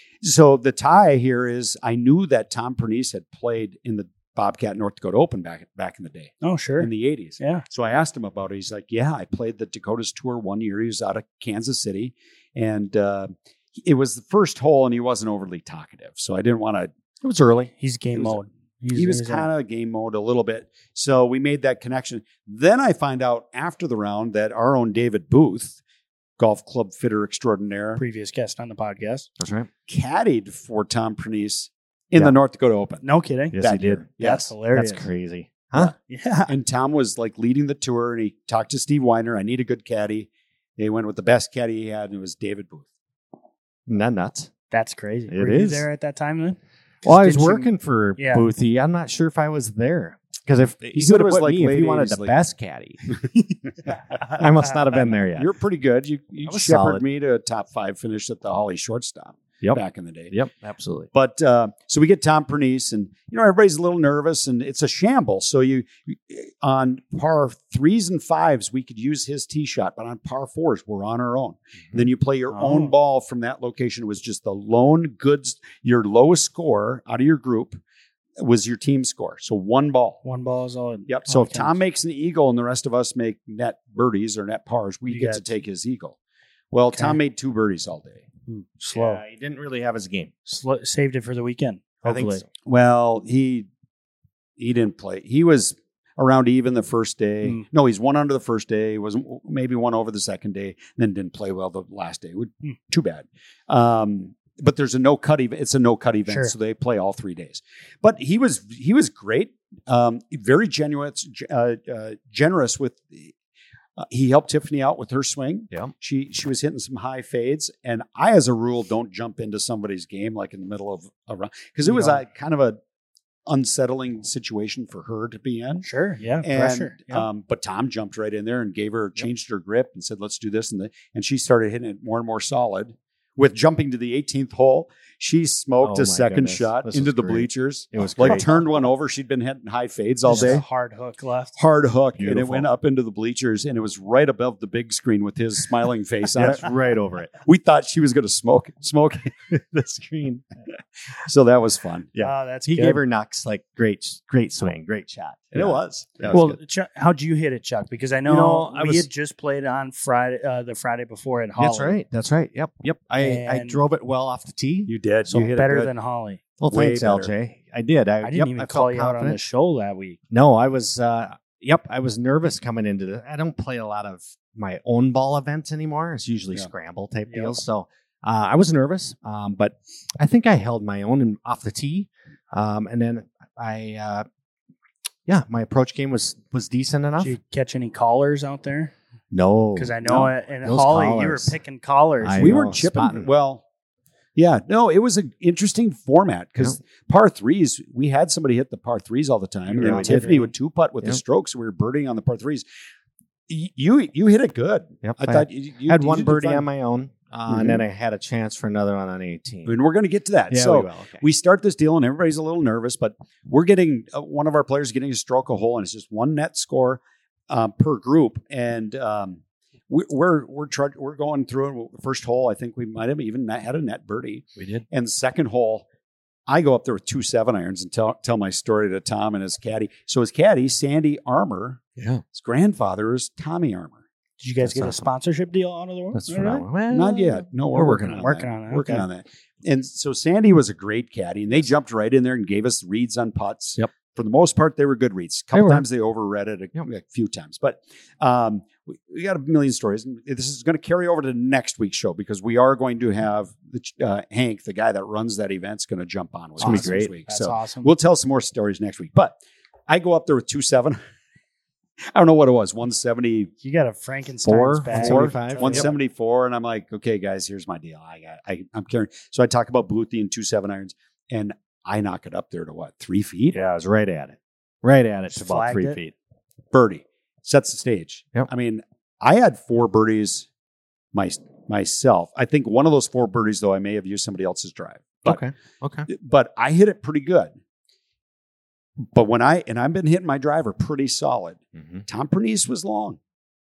so the tie here is I knew that Tom Pernice had played in the Bobcat North Dakota Open back back in the day Oh sure. in the 80s. Yeah. So I asked him about it. He's like, "Yeah, I played the Dakotas tour one year. He was out of Kansas City, and uh, it was the first hole, and he wasn't overly talkative. So I didn't want to It was early. He's game He was- mode. He's, he was he's kind of game mode a little bit. So we made that connection. Then I find out after the round that our own David Booth, golf club fitter a extraordinaire, previous guest on the podcast. That's right. caddied for Tom Pernice in Yeah. the North Dakota Open. No kidding. Yes, that he did. year. That's Yes. hilarious. That's crazy. Huh? Huh? Yeah. And Tom was like leading the tour and he talked to Steve Weiner. I need a good caddy. They went with the best caddy he had, and it was David Booth. Isn't that nuts? That's crazy. It Were you is. there at that time then? Well, I was Didn't you- working for Yeah. Boothie. I'm not sure if I was there because if he, said would it have was put like me if late he wanted 80s, the like- best caddy, I must not have been there yet. You're pretty good. You, you That was solid. shepherded me to a top five finish at the Holly shortstop Yep. back in the day. Yep, absolutely. But uh, so we get Tom Pernice, and you know everybody's a little nervous, and it's a shamble. So you on par threes and fives, we could use his tee shot, but on par fours, we're on our own. Mm-hmm. And then you play your Oh. own ball from that location. It was just the lone goods, your lowest score out of your group was your team score. So one ball. One ball is all. Yep. all So if counts. Tom makes an eagle and the rest of us make net birdies or net pars, we You get got to take his eagle. Well, Okay. Tom made two birdies all day. Ooh, slow. Yeah, he didn't really have his game. Slow, saved it for the weekend. I think Hopefully. so. Well, he he didn't play. He was around even the first day. Hmm. No, he's one under the first day. Was maybe one over the second day, and then didn't play well the last day. Would- Hmm. Too bad. Um, but there's a no cut event. It's a no cut event, Sure. so they play all three days. But he was he was great. Um, very generous, uh, uh, generous with. Uh, he helped Tiffany out with her swing. Yeah. she she was hitting some high fades, and I, as a rule, don't jump into somebody's game like in the middle of a round because it You was don't. a kind of a unsettling situation for her to be in. Sure. Yeah. And pressure. Yeah. um, but Tom jumped right in there and gave her changed her grip and said, "Let's do this." And the, and she started hitting it more and more solid. With jumping to the 18th hole, she smoked Oh my a second goodness. shot This into was the great. bleachers. It was Like great. turned one over. She'd been hitting high fades all Just a day. hard hook left. Hard hook, and it Beautiful. went up into the bleachers, and it was right above the big screen with his smiling face on it. That's right over it. We thought she was going to smoke smoke the screen, so that was fun. Yeah. Oh, that's He good. gave her knocks like great, great swing, great shot. And Yeah. it was. That was Well, good. Chuck, how'd you hit it, Chuck? Because I know, know, I we was- had just played on Friday, uh, the Friday before at Holly. that's right. That's right. Yep. Yep. I, I And- drove it well off the tee. You did. So you hit it better good. than Holly. Well, way thanks, better. LJ. I did. I, I didn't yep, even I call felt you out on confident. the show that week. No, I was. Uh, yep, I was nervous coming into this. I don't play a lot of my own ball events anymore. It's usually Yeah. scramble type Yep. deals. So Uh, I was nervous, um, but I think I held my own in, off the tee, um, and then I, uh, yeah, my approach game was was decent enough. Did you catch any callers out there? Oh, No, Because I know it in those Holly, you were callers. picking callers. I we know, were chipping spotting. well. Yeah, no, it was an interesting format because par threes, we had somebody hit the par threes all the time. You and really did. Tiffany would two putt with Yeah. the strokes. We were birding on the par threes. Y- You you hit it good. Yep, I, thought you, you I had you one did birdie fine. on my own, uh, and then I had a chance for another one on eighteen. and we're going to get to that. Yeah, we so will. Okay. we start this deal, and everybody's a little nervous, but we're getting uh, one of our players getting a stroke a hole, and it's just one net score um, per group, and um, we, we're we're trudge, we're going through it. The first hole, I think we might have even not had a net birdie. we did. And the second hole, I go up there with two seven irons and tell tell my story to Tom and his caddy. So his caddy, Sandy Armour, Yeah, his grandfather is Tommy Armour. Did you guys That's get a awesome. sponsorship deal out of the world? that's All phenomenal. Well, Not yet. No, we're, We're working, working on on Working on that. it. Working okay. on that. And so Sandy was a great caddy, and they jumped right in there and gave us reads on putts. Yep. For the most part, they were good reads. A couple were. times they overread it, a, a few times. But um, we, we got a million stories. And this is going to carry over to next week's show because we are going to have the, ch- uh, Hank, the guy that runs that event, is going to jump on with It's gonna be us this great. week. That's so awesome. We'll tell some more stories next week. But I go up there with two seven. I don't know what it was, 170, you got a Frankenstein's Four, bag. four, Yep. 174. And I'm like, okay, guys, here's my deal. I got, I, I'm carrying. So I talk about Bluthie and two seven irons, and I knock it up there to what, three feet? Yeah, I was right at it. Right at it. Just It's about flagged three it. feet. Birdie sets the stage. Yep. I mean, I had four birdies my, myself. I think one of those four birdies, though, I may have used somebody else's drive. But okay. Okay. but I hit it pretty good. But when I and I've been hitting my driver pretty solid. Mm-hmm. Tom Pernice was long.